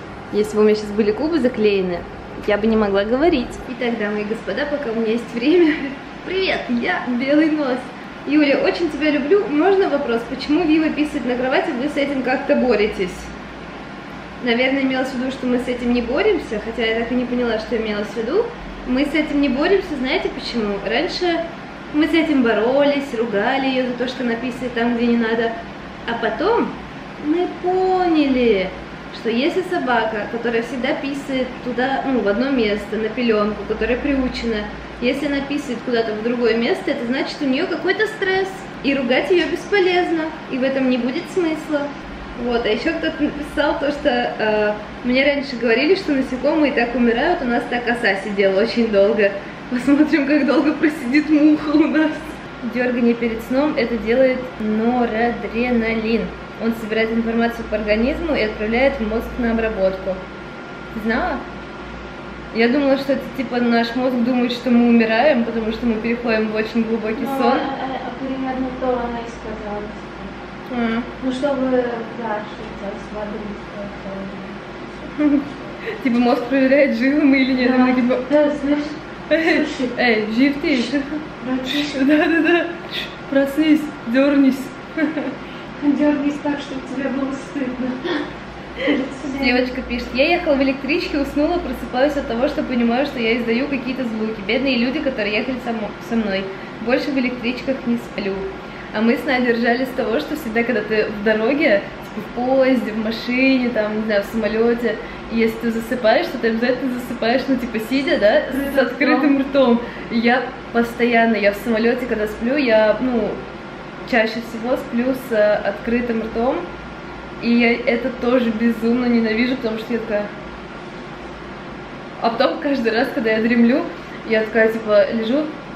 если бы у меня сейчас были губы заклеены, я бы не могла говорить. Итак, дамы и господа, пока у меня есть время. Привет, я Белый Нос. Юля, очень тебя люблю. Можно вопрос, почему Вива писает на кровати, вы с этим как-то боретесь? Наверное, имелось в виду, что мы с этим не боремся, хотя я так и не поняла, что имелось в виду. Мы с этим не боремся, знаете почему? Раньше мы с этим боролись, ругали ее за то, что она писает там, где не надо. А потом мы поняли, что если собака, которая всегда писает туда, ну, в одно место, на пеленку, которая приучена, если она писает куда-то в другое место, это значит у нее какой-то стресс, и ругать ее бесполезно, и в этом не будет смысла. Вот, а еще кто-то написал то, что э, мне раньше говорили, что насекомые так умирают, у нас так оса сидела очень долго. Посмотрим, как долго просидит муха у нас. Дергание перед сном это делает норадреналин. Он собирает информацию по организму и отправляет в мозг на обработку. Знала? Я думала, что это типа наш мозг думает, что мы умираем, потому что мы переходим в очень глубокий ну, сон. А, а, примерно то она и сказала. А. Ну, чтобы, да, что с воды Типа мозг проверяет, живы мы или нет. Да, Мы типа, да, знаешь, эй, слушай, эй, жив ты? врачи Да-да-да. Проснись, дернись. Дергались так, чтобы тебе было стыдно. Девочка пишет, я ехала в электричке, уснула, просыпаюсь от того, что понимаю, что я издаю какие-то звуки. Бедные люди, которые ехали со мной. Больше в электричках не сплю. А мы с Надей ржали с того, что всегда, когда ты в дороге, типа в поезде, в машине, там, не знаю, в самолете, и если ты засыпаешь, то ты обязательно засыпаешь, ну, типа, сидя, да, с открытым ртом. И я постоянно, я в самолете, когда сплю, я, ну, чаще всего сплю с э, открытым ртом, и я это тоже безумно ненавижу, потому что я такая... А потом каждый раз, когда я дремлю, я такая, типа, лежу,